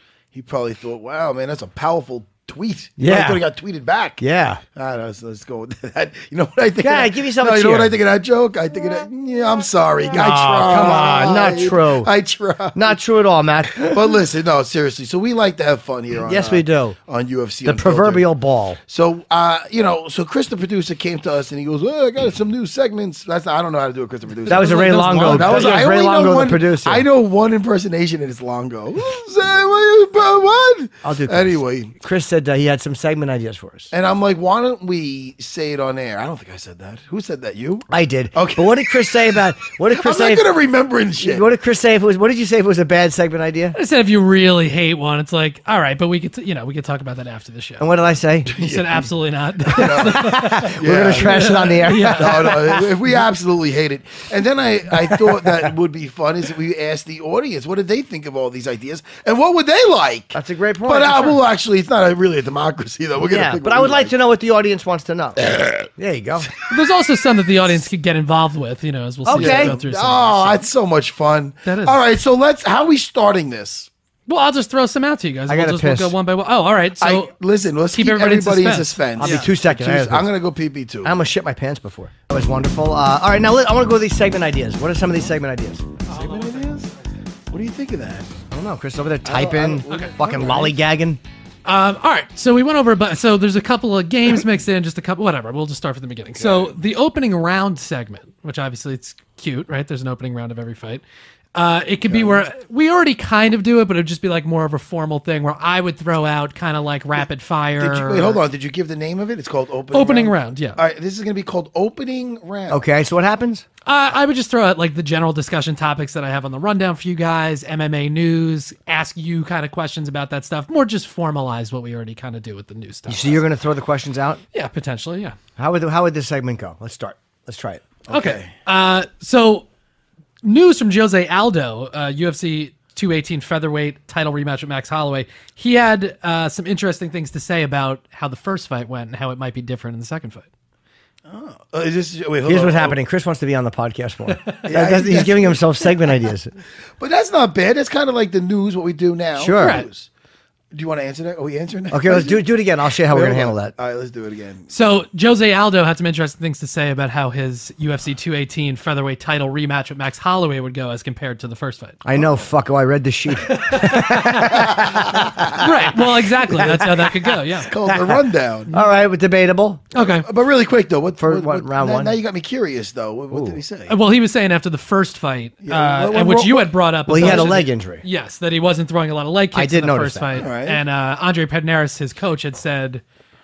He probably thought, "Wow, man, that's a powerful tweet." Yeah. I thought he got tweeted back. Yeah. I don't know, so let's go with that. You know what I think? Yeah, that? give yourself no, you know what. I think of that joke? I think of that. Yeah, I'm sorry. I tried. come on, not true. I tried. Not true at all, Matt. But listen, no, seriously. So we like to have fun here. On, Yes, uh, we do. on UFC. The Unfiltered. proverbial ball. So, uh, you know, so Chris, the producer, came to us and he goes, "Oh, I got some new segments." That's not, I don't know how to do a Chris, the producer. That was a Ray was Longo. That was, that I Ray Longo, one, the producer. I know one impersonation and it's Longo. Say what? you- what? I'll do Chris. Anyway, Chris said uh, he had some segment ideas for us. and I'm like, why don't we say it on air? I don't think I said that. Who said that? You? I did. Okay. But what did Chris say about what did I'm Chris not say? good at remembering shit. What did Chris say if it was? What did you say if it was a bad segment idea? I said if you really hate one, it's like all right, but we could, t- you know, we could talk about that after the show. And what did I say? He said absolutely not. We're gonna trash it on the air. no, no, if we absolutely hate it. And then I, I thought that would be fun is if we asked the audience, what did they think of all these ideas? And what would they like? That's a great point. But uh, Sure. well, actually, it's not a, really a democracy, though. We're gonna yeah, but I would like to know what the audience wants to know. there you go. There's also some that the audience could get involved with, you know, as we'll see as we go through some. Oh, that's so much fun. That is. All right, so let's. How are we starting this? Well, I'll just throw some out to you guys. I we'll gotta just we'll piss. go one by one. Oh, all right. So I listen. Let's keep keep, everybody in everybody in suspense. suspense. I'll be two seconds. i I'm gonna go pee pee too. I'm gonna shit my pants before. That was wonderful. Uh, all right, now let, I want to go to these segment ideas. What are some of these segment ideas? Segment ideas? What do you think of that? I don't know. Chris over there typing, don't- okay. fucking All right. lollygagging. Um, all right, so we went over, but so there's a couple of games mixed in, just a couple, whatever. We'll just start from the beginning. So the opening round segment, which obviously it's cute, right? There's an opening round of every fight. Uh, it could be where we already kind of do it, but it'd just be like more of a formal thing where I would throw out kind of like rapid fire. Did you, wait, hold on. Did you give the name of it? It's called opening. Opening round, yeah. All right, this is gonna be called opening round. Okay, so what happens? Uh, I would just throw out like the general discussion topics that I have on the rundown for you guys, MMA news, ask you kind of questions about that stuff, more just formalize what we already kind of do with the news stuff. So you're gonna throw the questions out? yeah, potentially, yeah. How would how would this segment go? Let's start. Let's try it. Okay. Uh, so news from Jose Aldo, uh, UFC 218 featherweight title rematch with Max Holloway. He had uh, some interesting things to say about how the first fight went and how it might be different in the second fight. Uh, is this, wait, Here's on. what's Oh, happening. Chris wants to be on the podcast more. That- I he's giving himself segment ideas. But that's not bad. That's kind of like the news. What we do now. Sure. News. Do you want to answer that? Are we answering that? Okay, let's do do it again. I'll show you how we're gonna handle that. All right, let's do it again. So Jose Aldo had some interesting things to say about how his UFC 218 featherweight title rematch with Max Holloway would go as compared to the first fight. I know, fucko. I read the sheet. right. Well, exactly. That's how that could go. Yeah. Called the rundown. All right, but debatable. Okay. But really quick though, what For what, what, round now, one? Now you got me curious though. What, what did he say? Well, he was saying after the first fight, uh, what- and what- which you had brought up. Well, he had a leg injury. Yes, that he wasn't throwing a lot of leg kicks I did in the notice first that. fight. All right. And uh, Andre Pederneiras, his coach, had said,